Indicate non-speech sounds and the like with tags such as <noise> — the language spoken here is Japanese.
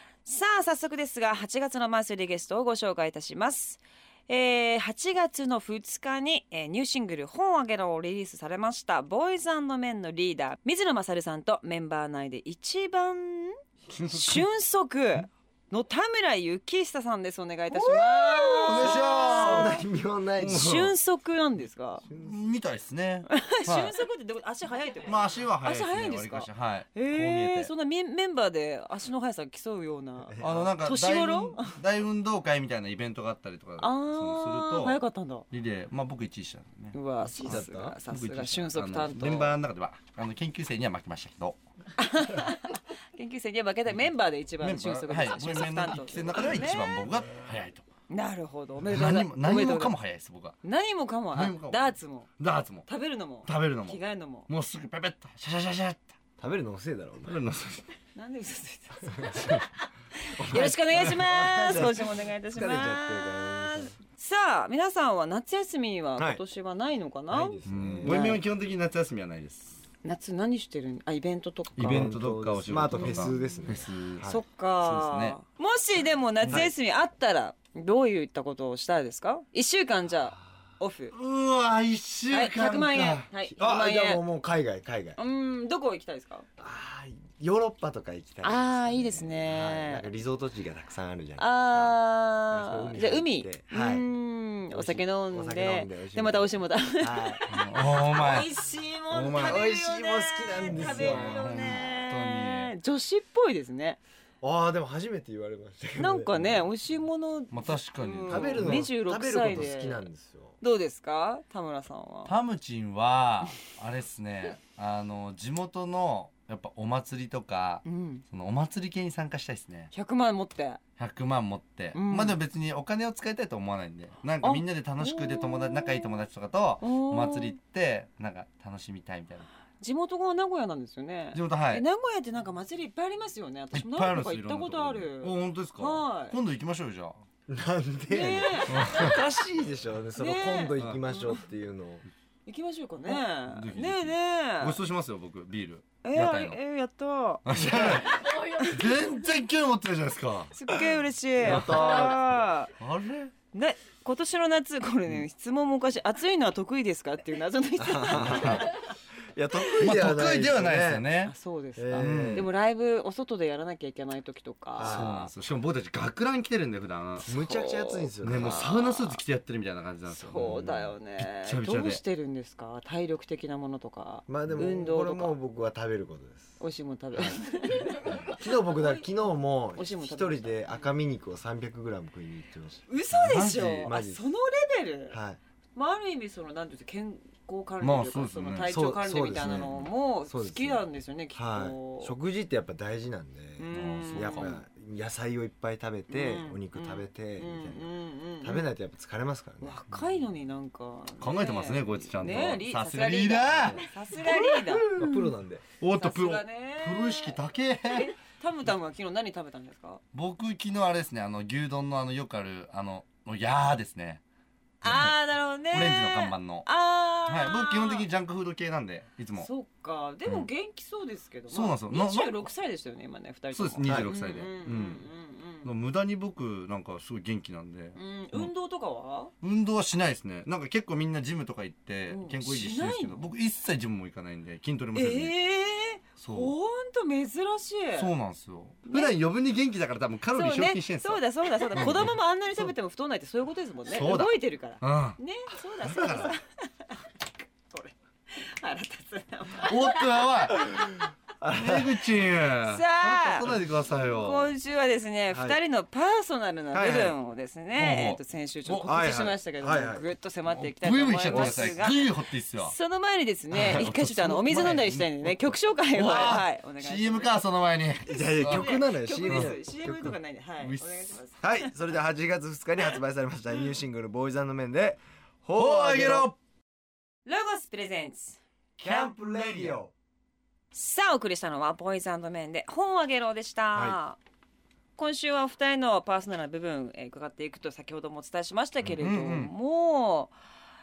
さあ早速ですが8月のマンスリーゲストをご紹介いたします、えー8月の2日に、えーニューシングル「本をあげろ」をリリースされましたボーイズメンのリーダー水野勝さんとメンバー内で一番俊足の田村幸久さんですお願いいたしお願いしまますす。そんな意味はない。す俊足なんですかみたいです <laughs> ね。俊足ってどこ足速いってことまあ足は速いですね。足速いんですか割しはい。こう見ええー、てそんなメンメンバーで足の速さを競うような。あのなんか年 <laughs> 頃大運大運動会みたいなイベントがあったりとかあそのすあ、ると速かったんだ。リレーまあ僕1位したんでね。うわ、位ださっすが、たさ僕す一位がでした俊足担当。あのメンバーの中ではあの研究生には負けましたけど。研究生には負けたメンバーで一メ番ンバ俊足ーではい。す僕俊足のメンバ担ー当一期生の中では一番僕が速いと。なるほど、おめでとうござい何まもす。何おめでともうござかいもます速いです僕は。何もかも、何もかあもダーツも、ダーツも食べるのも、食べるのも着替えるのも。もうすぐペペッとシャシャシャシャって。食べるの遅いだろ。お前食べるのなんで嘘ついたん <laughs> ですかよろしくお願いします。今週もお願いいたし疲れちゃまってるす。さあ、皆さんは夏休みは今年はないのかな、ないですうんね。ボヘミアンは基本的に夏休みはないです。夏何してるんあ、イベントとか。イベントとかお仕事とか。まああとフェスですねフェス。そっかそうですねもしでも夏休みあったらどういったことをしたいですか、一週間じゃあオフうわ一週はい間か。 100万円 <laughs> はい100あ万、じゃあもう円もう海外海外。あうんどこ行きたいですかあーヨーロッパとか行きたいですね。あーいいですねはいなんかリゾート地がたくさんあるじゃないああーーじゃあ海、はいうんお酒飲んお酒で飲んで美味しいでまた美味しいもん食べです <laughs> か。はい。お前美味しいもんお食べるよね前美味しいもん好きなんですよ食べるよね女子っぽいですねああでも初めて言われましたけど。なんかね。美味しいものまあ確かに、うん食べるの26食べること歳で好きなんですよ。どうですか田村さんはパムチンはあれですねあの地元のやっぱお祭りとかうんそのお祭り系に参加したいですね100万持って100万持って、うんまあでも別にお金を使いたいと思わないんでなんかみんなで楽しくで友おー達仲いい友達とかとおおー祭り行ってなんか楽しみたいみたいな地元が名古屋なんですよね地。元はえい名古屋ってなんか祭りいっぱいありますよね。私も何個か行ったことあいろんなると。ころにお本当ですか、はい今度行きましょうよじゃあなんでやねねん。おかしいでしょうね。そのね今度行きましょうっていうのを。え、行きましょうかあぜね。ひねえねごちそうしますよ僕ビールえ。え屋ー、あ台れのえーやった。あじゃあ全然興味持ってるじゃないですかすっげえ嬉し <laughs> い。やったーああれー <laughs> ね、今年の夏、これね、質問もおかしい。暑いのは得意ですかっていう謎の <laughs> 質問。いや得意まではあない。得意ではないですよ。ねあそうですえか。ーでもライブ、お外でやらなきゃいけない時とそうあか。なんですよしかも僕たち学ラン着てるんで普段むちゃくちゃ暑いんですよねもうサウナスーツ着てやってるみたいな感じなんですよそうだよねびっちゃ。びちゃどでうしてるんですか体力的なものとか。まあでも運動これとかも。僕は食べることです美味しいもん食べる。昨日僕だ昨日も美味しいもん一食べまし人たで赤身肉を 300g 食いに行ってまし嘘でしょあマジそのレベル、たはいまあ、ある意味そのなんていうの健康管理まあというか、そうですそねの体調管理みたいなのもそ好うですねきなんですよねきっと、はい食事ってやっぱ大事なんでうんそうやっぱ野菜をいっぱい食べてうんお肉食べてみうんたいなうんうん食べないとやっぱ疲れますからね若いのになんか、考えてますねこいつちゃんとねリさすがリーダさすがリーダーまあプロなんでおっさとすプロがねプロ意識高ええタムタムは昨日何食べたんですか僕昨日あれですねあの牛丼のあのよくあるあのやーですねああなるほどねオレンジの看板のああはい僕基本的にジャンクフード系なんでいつもそうかでうもん元気そうですけど、そうなんですよまあな26歳でしたよね今ね二人とそうもです26歳でうんうんうんうん無駄に僕なんかすごい元気なんでうんうん運動とかは運動はしないですねなんか結構みんなジムとか行ってうん健康維持してるんですけしないのど僕一切ジムも行かないんで筋トレもせずにええー、そうほんと珍しいそうなんですよ。普段余分に元気だから多分カロリー消費してんすよ。そうねそうだそうだそうだ子供もあんなに食べても太んないってそういうことですもんねそうだ動いてるからうん。ねそうだそうだそうだこれ腹立つなおっとやばい。出口。さあ来ないでくださいよ。今週はですね、は二い人のパーソナルな部分をですね、はいはいえっと先週ちょっとお告はいは知いしましたけども、はいはいぐっと迫っていきたいとブイ思ブいイしちゃってくまださい。すグがイグイ掘っていいっすよ。その前にですねはい一回ちょっとあのお水飲んだりしたいんでね曲紹介をうわーはいお願いします CM かその前に。いやいや曲なのよ曲 CM です CM とかないんではいおう願いいっしすますはいそれでは8月2日に発売されましたニューシングル「ボーイズメン」で「ほおあげろ。ロゴスプレゼンツキャンプレディオさあお送りしたのはボーイズメンで本をあげろでした、は今週はお二人のパーソナルな部分、えー伺っていくと先ほどもお伝えしましたけれども、うんうんうんも